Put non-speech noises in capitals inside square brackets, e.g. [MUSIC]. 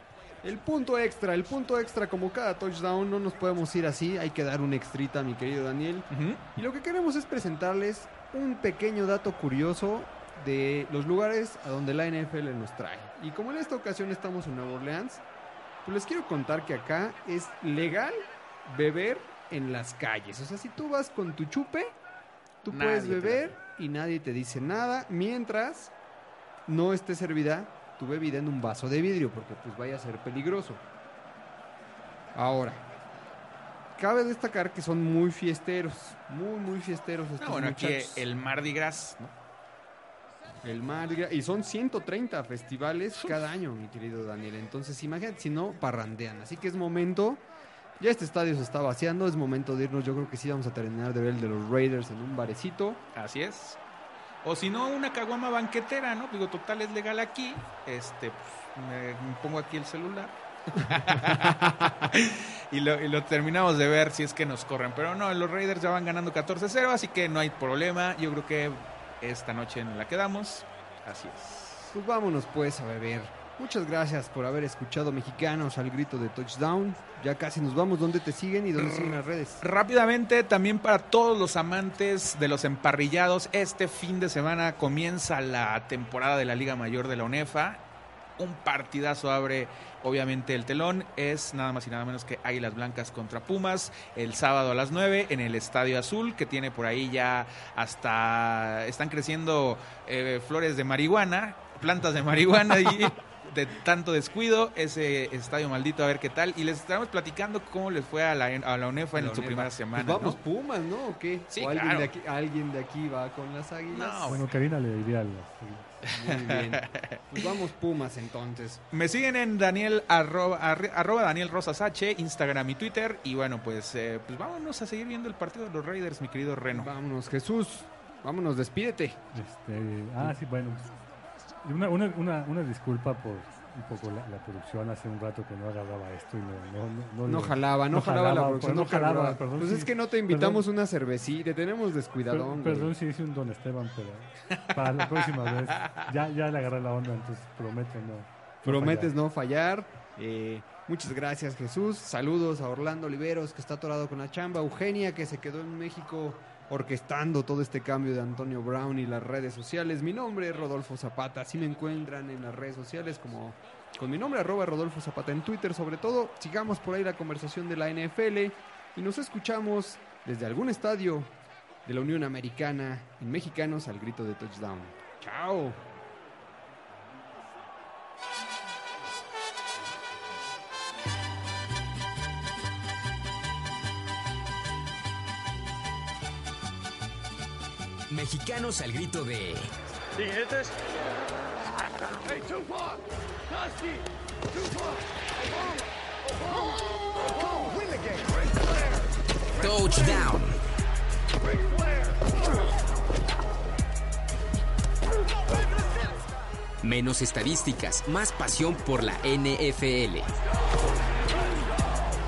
El punto extra, el punto extra como cada touchdown, no nos podemos ir así, hay que dar un extrita, mi querido Daniel. Y lo que queremos es presentarles un pequeño dato curioso de los lugares a donde la NFL nos trae. Y como en esta ocasión estamos en Nueva Orleans, pues les quiero contar que acá es legal beber en las calles. O sea, si tú vas con tu chupe, tú Nadie puedes te beber y nadie te dice nada, mientras no esté servida tu bebida en un vaso de vidrio, porque pues vaya a ser peligroso. Ahora, cabe destacar que son muy fiesteros, muy, muy fiesteros estos Ah, bueno, aquí el Mardi Gras. ¿no? El Mardi Gras. Y son 130 festivales cada año, mi querido Daniel. Entonces, imagínate, si no, parrandean. Así que es momento. Ya este estadio se está vaciando. Es momento de irnos. Yo creo que sí vamos a terminar de ver el de los Raiders en un barecito. Así es. O si no, una caguama banquetera, ¿no? Digo, total es legal aquí. Este, pues, me, me pongo aquí el celular. [LAUGHS] y, lo, y lo terminamos de ver si es que nos corren. Pero no, los Raiders ya van ganando 14-0, así que no hay problema. Yo creo que esta noche nos la quedamos. Así es. Pues vámonos pues a beber. Muchas gracias por haber escuchado Mexicanos al grito de touchdown. Ya casi nos vamos. ¿Dónde te siguen y dónde siguen las redes? Rápidamente, también para todos los amantes de los emparrillados, este fin de semana comienza la temporada de la Liga Mayor de la UNEFA. Un partidazo abre obviamente el telón. Es nada más y nada menos que Águilas Blancas contra Pumas el sábado a las 9 en el Estadio Azul, que tiene por ahí ya hasta... Están creciendo eh, flores de marihuana, plantas de marihuana y [LAUGHS] de tanto descuido, ese estadio maldito, a ver qué tal. Y les estaremos platicando cómo les fue a la, a la UNEFA en La su UNEFA. primera semana. Pues vamos ¿no? Pumas, ¿no? ¿O qué? Sí, ¿O alguien, claro. de aquí, alguien de aquí va con las águilas? No, Bueno, Karina le diría a los- Muy [LAUGHS] bien. Pues vamos Pumas entonces. Me siguen en Daniel arroba, arroba Daniel Rosas H, Instagram y Twitter. Y bueno, pues, eh, pues vámonos a seguir viendo el partido de los Raiders, mi querido Reno. Vámonos, Jesús. Vámonos, despídete. Este, ah, sí, bueno. Una, una, una, una disculpa por un poco la, la producción. Hace un rato que no agarraba esto y no, no, no, No jalaba, no, jalaba, la producción, pues, no jalaba. perdón, pues sí. es que no te invitamos Perdón. una cervecita, tenemos Per- descuidadón. güey. perdón si hice un Don Esteban, pero para la próxima vez ya, ya le agarré la onda, entonces prometo no. no Prometes fallar. no fallar. Eh, muchas gracias, Jesús. Saludos a Orlando Oliveros, que está atorado con la chamba. Eugenia, que se quedó en México orquestando todo este cambio de Antonio Brown y las redes sociales. Mi nombre es Rodolfo Zapata. Así me encuentran en las redes sociales como con mi nombre, arroba Rodolfo Zapata en Twitter. Sobre todo, sigamos por ahí la conversación de la NFL y nos escuchamos desde algún estadio de la Unión Americana en Mexicanos al grito de touchdown. Chao. Mexicanos al grito de Flair! touchdown. Menos estadísticas, más pasión por la NFL.